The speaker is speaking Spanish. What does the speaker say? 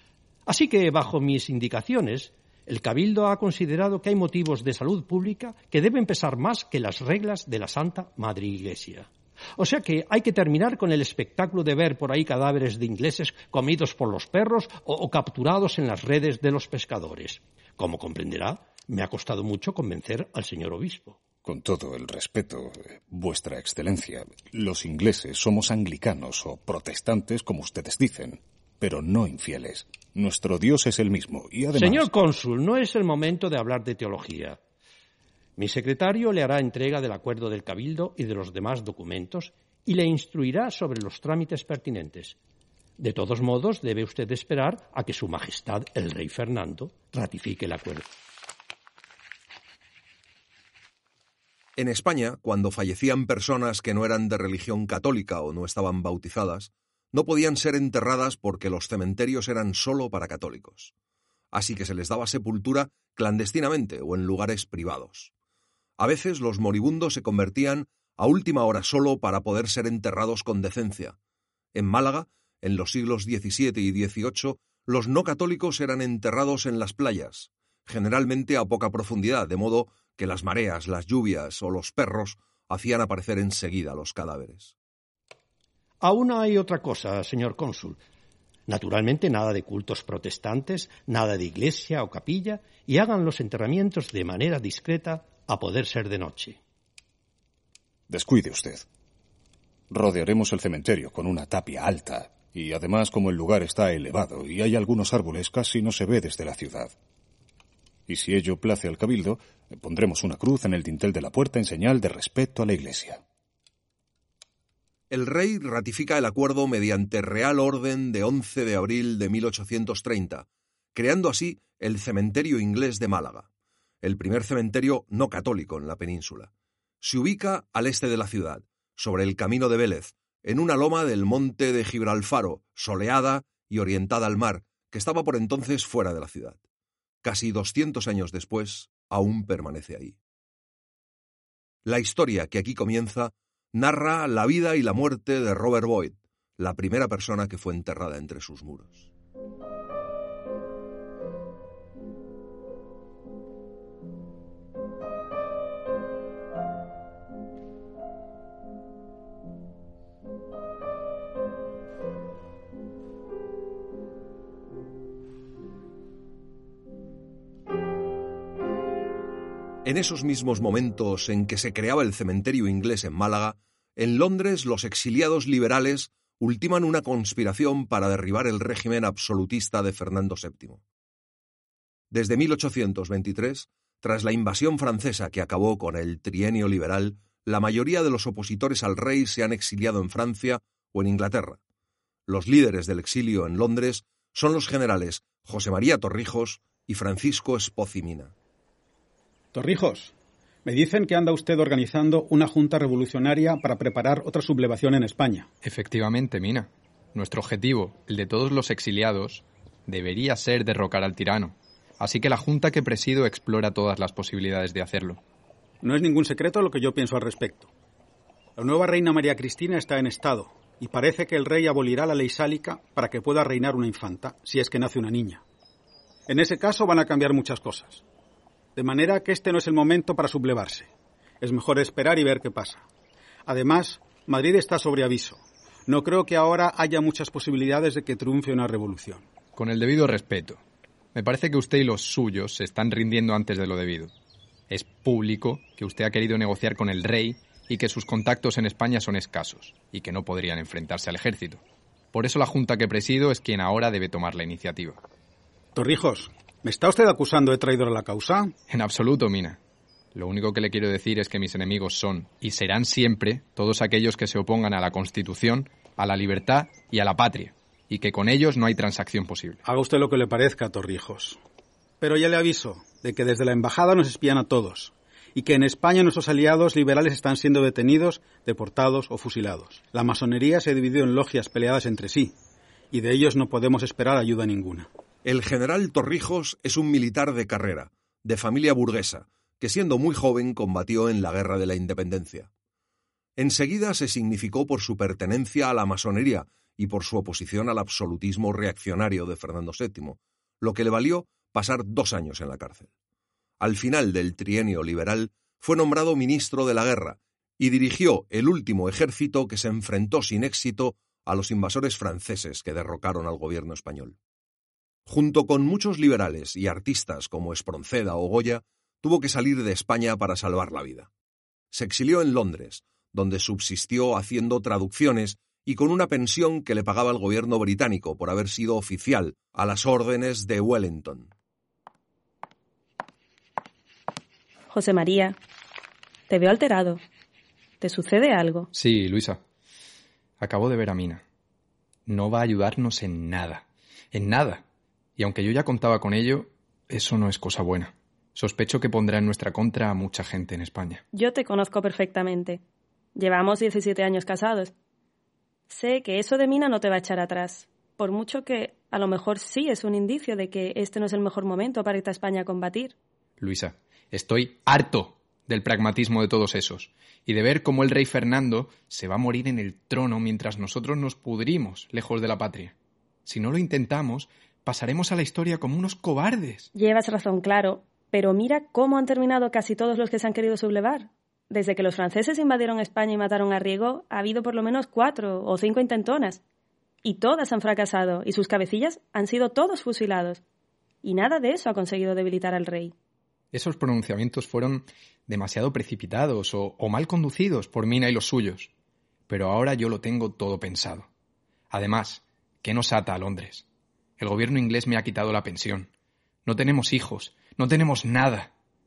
Así que, bajo mis indicaciones, el Cabildo ha considerado que hay motivos de salud pública que deben pesar más que las reglas de la Santa Madre Iglesia. O sea que hay que terminar con el espectáculo de ver por ahí cadáveres de ingleses comidos por los perros o, o, capturados en las redes de los pescadores. Como comprenderá, me ha costado mucho convencer al señor obispo. Con todo el respeto, Vuestra Excelencia, los ingleses somos anglicanos o protestantes, como ustedes dicen, pero no infieles. Nuestro Dios es el mismo y además. Señor cónsul, no es el momento de hablar de teología. Mi secretario le hará entrega del acuerdo del Cabildo y de los demás documentos y le instruirá sobre los trámites pertinentes. De todos modos, debe usted esperar a que Su Majestad el Rey Fernando ratifique el acuerdo. En España, cuando fallecían personas que no eran de religión católica o no estaban bautizadas, no podían ser enterradas porque los cementerios eran solo para católicos. Así que se les daba sepultura clandestinamente o en lugares privados. A veces los moribundos se convertían a última hora solo para poder ser enterrados con decencia. En Málaga, en los siglos XVII y XVIII, los no católicos eran enterrados en las playas, generalmente a poca profundidad, de modo que las mareas, las lluvias o los perros hacían aparecer enseguida los cadáveres. Aún hay otra cosa, señor cónsul. Naturalmente, nada de cultos protestantes, nada de iglesia o capilla, y hagan los enterramientos de manera discreta, a poder ser de noche. Descuide usted. Rodearemos el cementerio con una tapia alta, y además como el lugar está elevado y hay algunos árboles casi no se ve desde la ciudad. y si ello place al cabildo, pondremos una cruz en el dintel de la puerta en señal de respeto a la Iglesia. El rey ratifica el acuerdo mediante Real Orden de 11 de abril de 1830, creando así el cementerio inglés de Málaga, el primer cementerio no católico en la península. Se ubica al este de la ciudad, sobre el camino de Vélez, en una loma del monte de Gibralfaro, soleada y orientada al mar, que estaba por entonces fuera de la ciudad. Casi 200 años después, aún permanece ahí. La historia que aquí comienza narra la vida y la muerte de Robert Boyd, la primera persona que fue enterrada entre sus muros. En esos mismos momentos en que se creaba el cementerio inglés en Málaga, en Londres los exiliados liberales ultiman una conspiración para derribar el régimen absolutista de Fernando VII. Desde 1823, tras la invasión francesa que acabó con el trienio liberal, la mayoría de los opositores al rey se han exiliado en Francia o en Inglaterra. Los líderes del exilio en Londres son los generales José María Torrijos y Francisco Espocimina. Torrijos, me dicen que anda usted organizando una junta revolucionaria para preparar otra sublevación en España. Efectivamente, Mina. Nuestro objetivo, el de todos los exiliados, debería ser derrocar al tirano. Así que la junta que presido explora todas las posibilidades de hacerlo. No es ningún secreto lo que yo pienso al respecto. La nueva reina María Cristina está en estado y parece que el rey abolirá la ley sálica para que pueda reinar una infanta, si es que nace una niña. En ese caso van a cambiar muchas cosas. De manera que este no es el momento para sublevarse. Es mejor esperar y ver qué pasa. Además, Madrid está sobre aviso. No creo que ahora haya muchas posibilidades de que triunfe una revolución. Con el debido respeto. Me parece que usted y los suyos se están rindiendo antes de lo debido. Es público que usted ha querido negociar con el rey y que sus contactos en España son escasos y que no podrían enfrentarse al ejército. Por eso la Junta que presido es quien ahora debe tomar la iniciativa. Torrijos, ¿Me está usted acusando de traidor a la causa? En absoluto, Mina. Lo único que le quiero decir es que mis enemigos son y serán siempre todos aquellos que se opongan a la Constitución, a la libertad y a la patria, y que con ellos no hay transacción posible. Haga usted lo que le parezca, Torrijos. Pero ya le aviso de que desde la embajada nos espían a todos, y que en España nuestros aliados liberales están siendo detenidos, deportados o fusilados. La masonería se ha dividido en logias peleadas entre sí, y de ellos no podemos esperar ayuda ninguna. El general Torrijos es un militar de carrera, de familia burguesa, que siendo muy joven combatió en la Guerra de la Independencia. Enseguida se significó por su pertenencia a la masonería y por su oposición al absolutismo reaccionario de Fernando VII, lo que le valió pasar dos años en la cárcel. Al final del trienio liberal fue nombrado ministro de la guerra y dirigió el último ejército que se enfrentó sin éxito a los invasores franceses que derrocaron al gobierno español. Junto con muchos liberales y artistas como Espronceda o Goya, tuvo que salir de España para salvar la vida. Se exilió en Londres, donde subsistió haciendo traducciones y con una pensión que le pagaba el gobierno británico por haber sido oficial a las órdenes de Wellington. José María, te veo alterado. ¿Te sucede algo? Sí, Luisa. Acabo de ver a Mina. No va a ayudarnos en nada. En nada. Y aunque yo ya contaba con ello, eso no es cosa buena. Sospecho que pondrá en nuestra contra a mucha gente en España. Yo te conozco perfectamente. Llevamos 17 años casados. Sé que eso de Mina no te va a echar atrás, por mucho que a lo mejor sí es un indicio de que este no es el mejor momento para irte a España a combatir. Luisa, estoy harto del pragmatismo de todos esos y de ver cómo el rey Fernando se va a morir en el trono mientras nosotros nos pudrimos lejos de la patria. Si no lo intentamos, pasaremos a la historia como unos cobardes. Llevas razón, claro, pero mira cómo han terminado casi todos los que se han querido sublevar. Desde que los franceses invadieron España y mataron a Riego, ha habido por lo menos cuatro o cinco intentonas. Y todas han fracasado, y sus cabecillas han sido todos fusilados. Y nada de eso ha conseguido debilitar al rey. Esos pronunciamientos fueron demasiado precipitados o, o mal conducidos por Mina y los suyos. Pero ahora yo lo tengo todo pensado. Además, ¿qué nos ata a Londres? El gobierno inglés me ha quitado la pensión. No tenemos hijos, no tenemos nada.